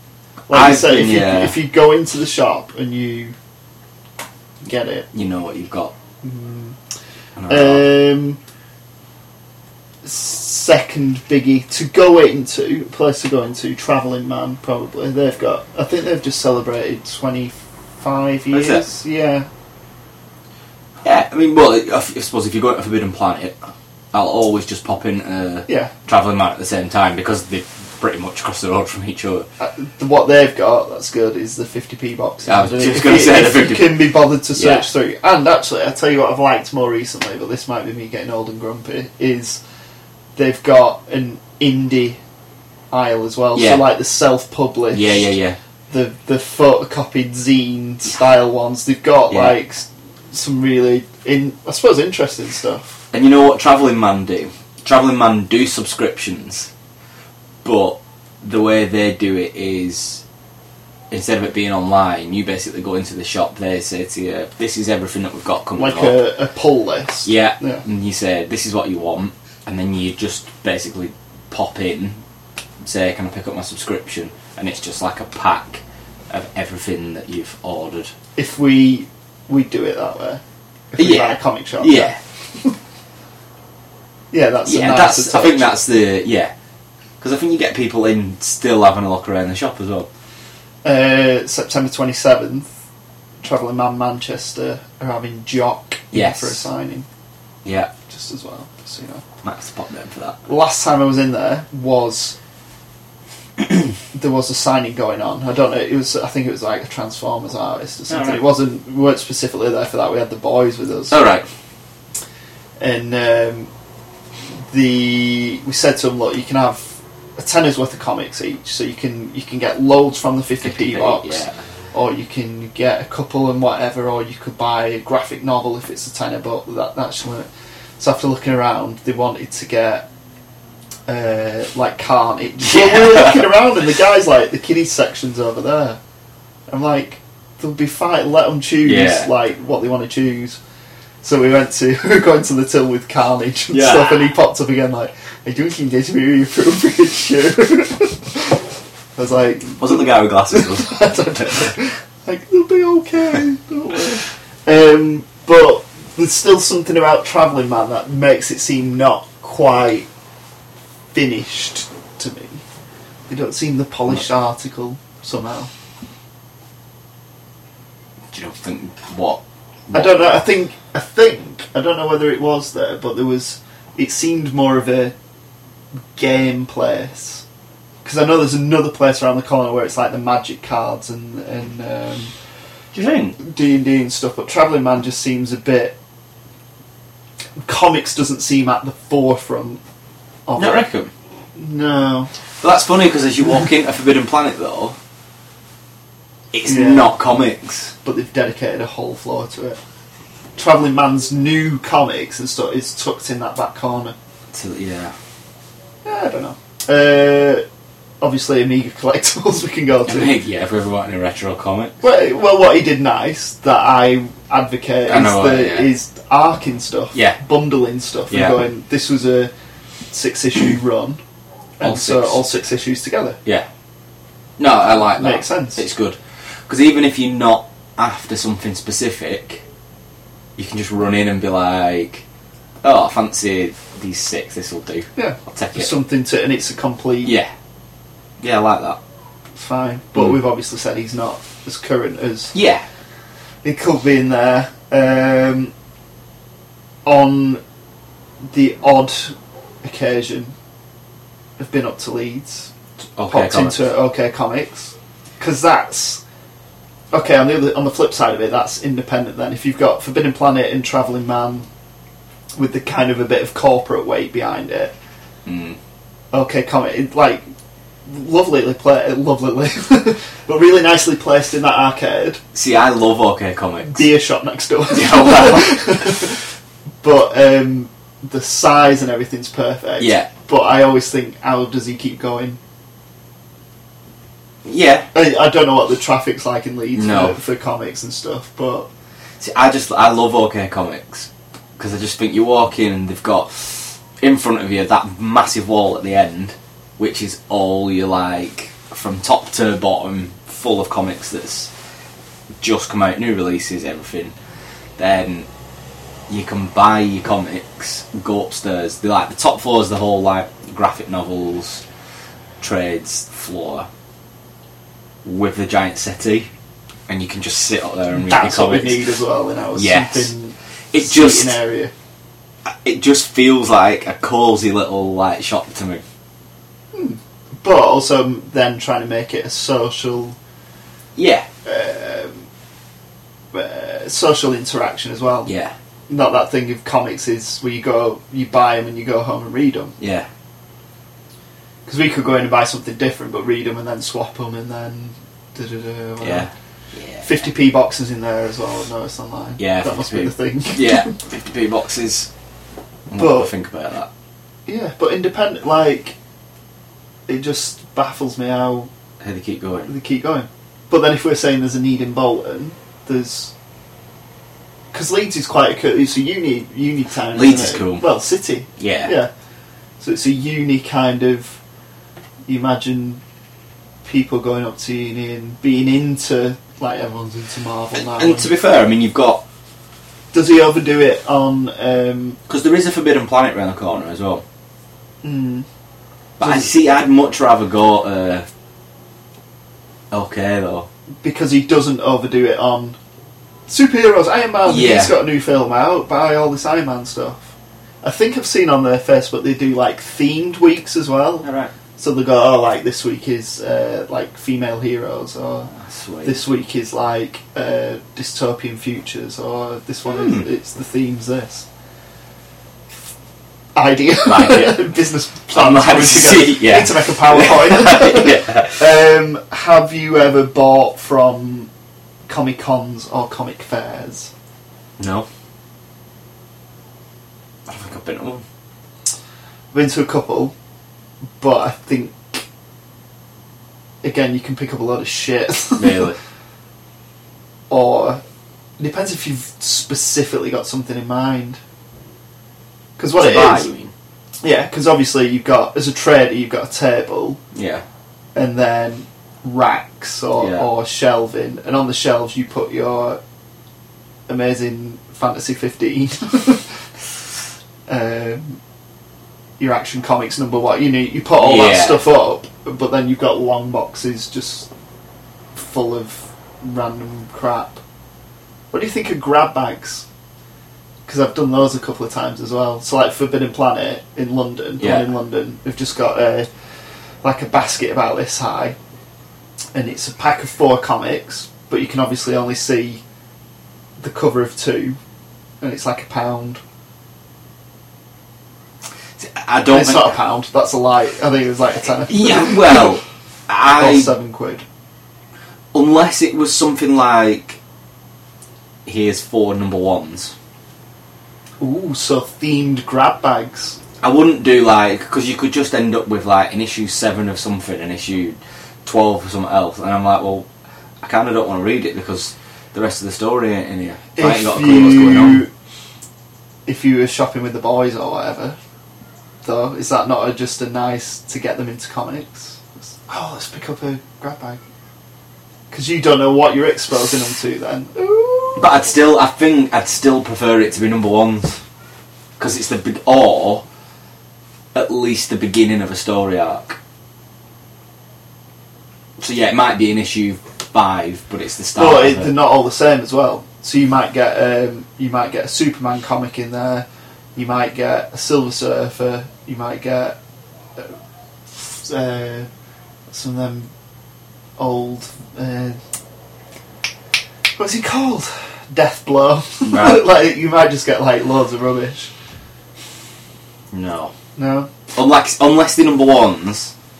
Like I I've say, if, been- yeah. you, if you go into the shop and you get it. Mm. Oh. you know what you've got. And I- Um, second biggie to go into, place to go into, Travelling Man probably. They've got, I think they've just celebrated 25 Is it? years. Yeah. Yeah, I mean, well, I, I suppose if you go to Forbidden Planet, I'll always just pop in uh, Yeah. Travelling Man at the same time because they pretty much cross the road from each other. Uh, what they've got that's good is the 50p box. Yeah, I was If just you- gonna say if the you 50p. can be bothered to search Yeah. through. And actually, I tell you what I've liked more recently, but this might be me getting old and grumpy. Is they've got an indie aisle as well. Yeah. So like the self-published, Yeah, yeah, yeah. the the photocopied zine style ones. They've got Yeah. like s- some really in I suppose interesting stuff. And you know what Travelling Man do? Travelling Man do subscriptions, but the way they do it is instead of it being online, you basically go into the shop, they say to you, This is everything that we've got coming Like up. a, a pull list. Oh yeah, Yeah. and you say, This is what you want, and then you just basically pop in, say, Can I pick up my subscription? And it's just like a pack of everything that you've ordered. If we we do it that way. If we Yeah. buy a comic shop. Yeah. Yeah, that's a yeah, nice that's. I think touch. that's the yeah, because I think you get people in still having a look around the shop as well. Uh, September 27th, Travelling Man Manchester are having Jock Yes. for a signing, Yeah, just as well. So, you know. might have to pop them for that. Last time I was in there was. there was a signing going on. I don't know. It was. I think it was like a Transformers artist or something. Alright. It wasn't. We weren't specifically there for that. We had the boys with us. All right. and um, the we said to him, look, you can have a tenner's worth of comics each, so you can you can get loads from the 50p, box, Yeah. or you can get a couple and whatever, or you could buy a graphic novel if it's a tenner, but that that's the limit. So after looking around, they wanted to get. Uh, like carnage. Well, we were looking around, and the guys like the kiddies sections over there. I'm like, they'll be fine. Let them choose Yeah. like what they want to choose. So we went to we were going to the till with Carnage and Yeah. stuff, and he popped up again like, "I don't think this really appropriate shirt." I was like, Wasn't the guy with glasses? Was I don't know. like they'll be okay. Don't worry. Um, but there's still something about Travelling Man that makes it seem not quite finished to me. They don't seem the polished article somehow. do you not think what? I don't know. I think I think I don't know whether it was there, but there was. It seemed more of a game place because I know there's another place around the corner where it's like the magic cards and um, and Do you think? D and D and stuff. But Traveling Man just seems a bit. Comics doesn't seem at the forefront. Of Not it. reckon. No. Well, that's funny because as you walk into Forbidden Planet though, it's Yeah. not comics. but they've dedicated a whole floor to it. Traveling Man's new comics and stuff is tucked in that back corner. So, yeah. Yeah, I don't know. Uh, obviously, Amiga collectibles we can go to. yeah, if we ever wanted a retro comic. well, well, what he did nice that I advocate I is, know, the, yeah. is arcing stuff, Yeah. bundling stuff, Yeah. and going. This was a six issue run, and All so six. all six issues together. Yeah. No, I like that. Makes sense. It's good. Because even if you're not after something specific, you can just run in and be like, oh, I fancy these six, this will do. Yeah, I'll take it. Just something to, and it's a complete. yeah. Yeah, I like that. fine. But Mm. we've obviously said he's not as current as Yeah. It could be in there. Um, on the odd occasion, I've been up to Leeds, Okay, popped comic. into OK Comics, because that's okay. On the other, on the flip side of it, that's independent. Then, if you've got Forbidden Planet and Traveling Man, with the kind of a bit of corporate weight behind it, Mm. okay comic it, like lovely pla- lovely but really nicely placed in that arcade See, I love OK Comics. beer shop next door Yeah, well. but um, the size and everything's perfect Yeah. but I always think how does he keep going yeah. I, I don't know what the traffic's like in Leeds No. for, for comics and stuff but See, I just, I love OK Comics. Because I just think you walk in and they've got in front of you that massive wall at the end, which is all you like from top to bottom, full of comics that's just come out, new releases, everything. Then you can buy your comics, go upstairs. They like the top floor is the whole like graphic novels, trades floor with the giant settee, and you can just sit up there and read That's your what we comics. need as well in our Yes. sleeping, It sleeping just area. it just feels like a cosy little like shop to me. But also um, then trying to make it a social Yeah, uh, social interaction as well. yeah, Not that thing of comics is where you go, you buy them and you go home and read them. yeah, Because we could go in and buy something different, but read them and then swap them and then. da-da-da, whatever. yeah, yeah. 50p boxes in there as well, I've noticed online. Yeah, That must be the 50p. thing. Yeah, 50p boxes. I'm But- to think about that. yeah, but independent, like, it just baffles me how How they keep going. they keep going. But then if we're saying there's a need in Bolton, there's. Because Leeds is quite a cool. It's a uni, uni town. isn't Leeds is it? cool. Well, city. Yeah. Yeah. So it's a uni kind of. You imagine people going up to uni and being into. Like everyone's into Marvel now. And to be fair, I mean, you've got Does he overdo it on. Um, because there is a Forbidden Planet round the corner as well. mm, But So- I see, I'd much rather go. Uh, okay, though. because he doesn't overdo it on superheroes. Iron Man. Yeah. He's got a new film out. Buy all this Iron Man stuff. I think I've seen on their Facebook they do like themed weeks as well. All right. So they go, oh, like this week is uh, like female heroes, or Ah, Sweet. this week is like uh, dystopian futures, or this one Hmm. is it's the theme's this. Idea, Right, yeah. business I'm plan. happy coming to together. see, yeah. Need to make a PowerPoint. yeah. Um, have you ever bought from comic cons or comic fairs? No. I don't think I've been to one. Been to a couple, but I think again you can pick up a lot of shit. Really? or depends if you've specifically got something in mind. Because what To it buy, is, you mean? yeah. Because obviously you've got as a trader you've got a table Yeah. and then racks or, Yeah. or shelving, and on the shelves you put your amazing Fantasy 15, um, your Action Comics number one. You know, you put all that Yeah. stuff up, but then you've got long boxes just full of random crap. What do you think of grab bags? Because I've done those a couple of times as well. So, like Forbidden Planet in London, Yeah. yeah. in London, they've just got a like a basket about this high, and it's a pack of four comics, but you can obviously only see the cover of two, and it's like a pound. See, I don't. it's think- not a pound. That's a lie. I think it was like a tenner. Yeah. Well, or I seven quid. unless it was something like here's four number ones. Ooh, so themed grab bags. I wouldn't do like because you could just end up with like an issue seven of something, an issue twelve of something else, and I'm like, well, I kind of don't want to read it because the rest of the story ain't in here. I ain't got a clue what's going on. if you were shopping with the boys or whatever, though, is that not a, just a nice to get them into comics? It's, Oh, let's pick up a grab bag. Because you don't know what you're exposing them to then. But I'd still, I think I'd still prefer it to be number ones because it's the big or at least the beginning of a story arc. So yeah, it might be an issue five, but it's the start. But it, of it. they're not all the same as well. So you might get um, you might get a Superman comic in there. You might get a Silver Surfer. You might get uh, uh, some of them old. Uh, what's he called? Death Blow. Right. like you might just get like loads of rubbish. no. No. Unless, unless the number ones